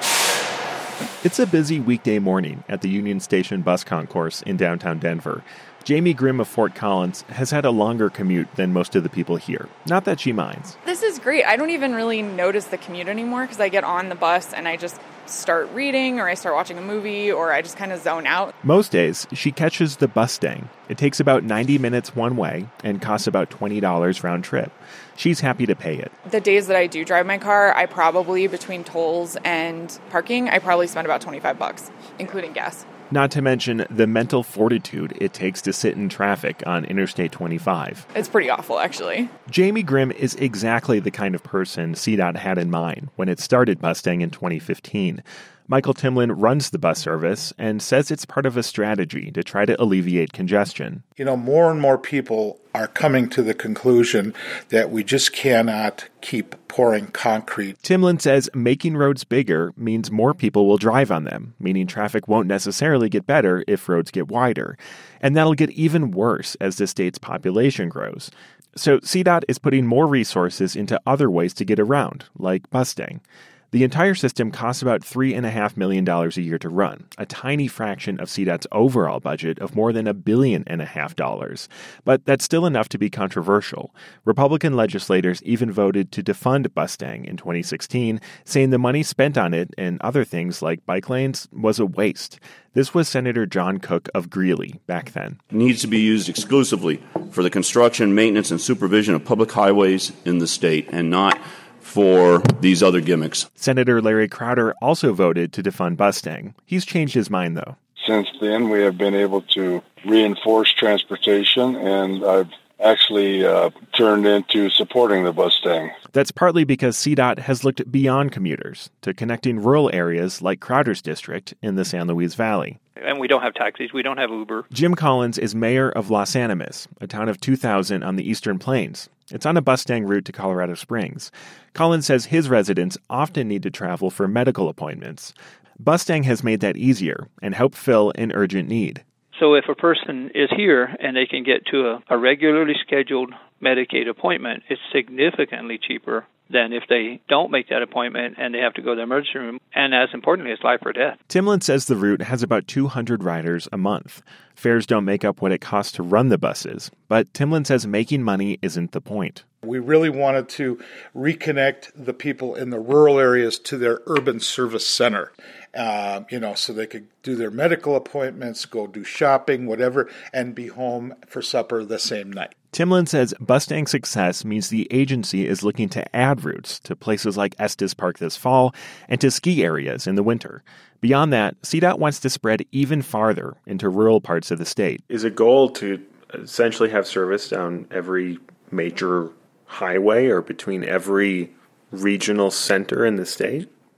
It's a busy weekday morning at the Union Station bus concourse in downtown Denver. Jamie Grimm of Fort Collins has had a longer commute than most of the people here. Not that she minds. This is great. I don't even really notice the commute anymore because I get on the bus and I just start reading or I start watching a movie or I just kind of zone out. Most days, she catches the Bustang. It takes about 90 minutes one way and costs about $20 round trip. She's happy to pay it. The days that I do drive my car, I probably, between tolls and parking, I probably spend about 25 bucks, including gas. Not to mention the mental fortitude it takes to sit in traffic on Interstate 25. It's pretty awful, actually. Jamie Grimm is exactly the kind of person CDOT had in mind when it started Bustang in 2015. Michael Timlin runs the bus service and says it's part of a strategy to try to alleviate congestion. You know, more and more people are coming to the conclusion that we just cannot keep pouring concrete. Timlin says making roads bigger means more people will drive on them, meaning traffic won't necessarily get better if roads get wider. And that'll get even worse as the state's population grows. So CDOT is putting more resources into other ways to get around, like Bustang. The entire system costs about $3.5 million a year to run, a tiny fraction of CDOT's overall budget of more than a billion and a half dollars. But that's still enough to be controversial. Republican legislators even voted to defund Bustang in 2016, saying the money spent on it and other things like bike lanes was a waste. This was Senator John Cooke of Greeley back then. It needs to be used exclusively for the construction, maintenance, and supervision of public highways in the state and not for these other gimmicks. Senator Larry Crowder also voted to defund Bustang. He's changed his mind, though. Since then, we have been able to reinforce transportation, and I've actually uh, turned into supporting the Bustang. That's partly because CDOT has looked beyond commuters to connecting rural areas like Crowder's district in the San Luis Valley. And we don't have taxis, we don't have Uber. Jim Collins is mayor of Las Animas, a town of 2,000 on the eastern plains. It's on a Bustang route to Colorado Springs. Collins says his residents often need to travel for medical appointments. Bustang has made that easier and helped fill an urgent need. So if a person is here and they can get to a, a regularly scheduled Medicaid appointment, it's significantly cheaper than if they don't make that appointment and they have to go to the emergency room. And as importantly, it's life or death. Timlin says the route has about 200 riders a month. Fares don't make up what it costs to run the buses, but Timlin says making money isn't the point. We really wanted to reconnect the people in the rural areas to their urban service center. Uh, you know, so they could do their medical appointments, go do shopping, whatever, and be home for supper the same night. Timlin says Bustang's success means the agency is looking to add routes to places like Estes Park this fall and to ski areas in the winter. Beyond that, CDOT wants to spread even farther into rural parts of the state. Is a goal to essentially have service down every major highway or between every regional center in the state?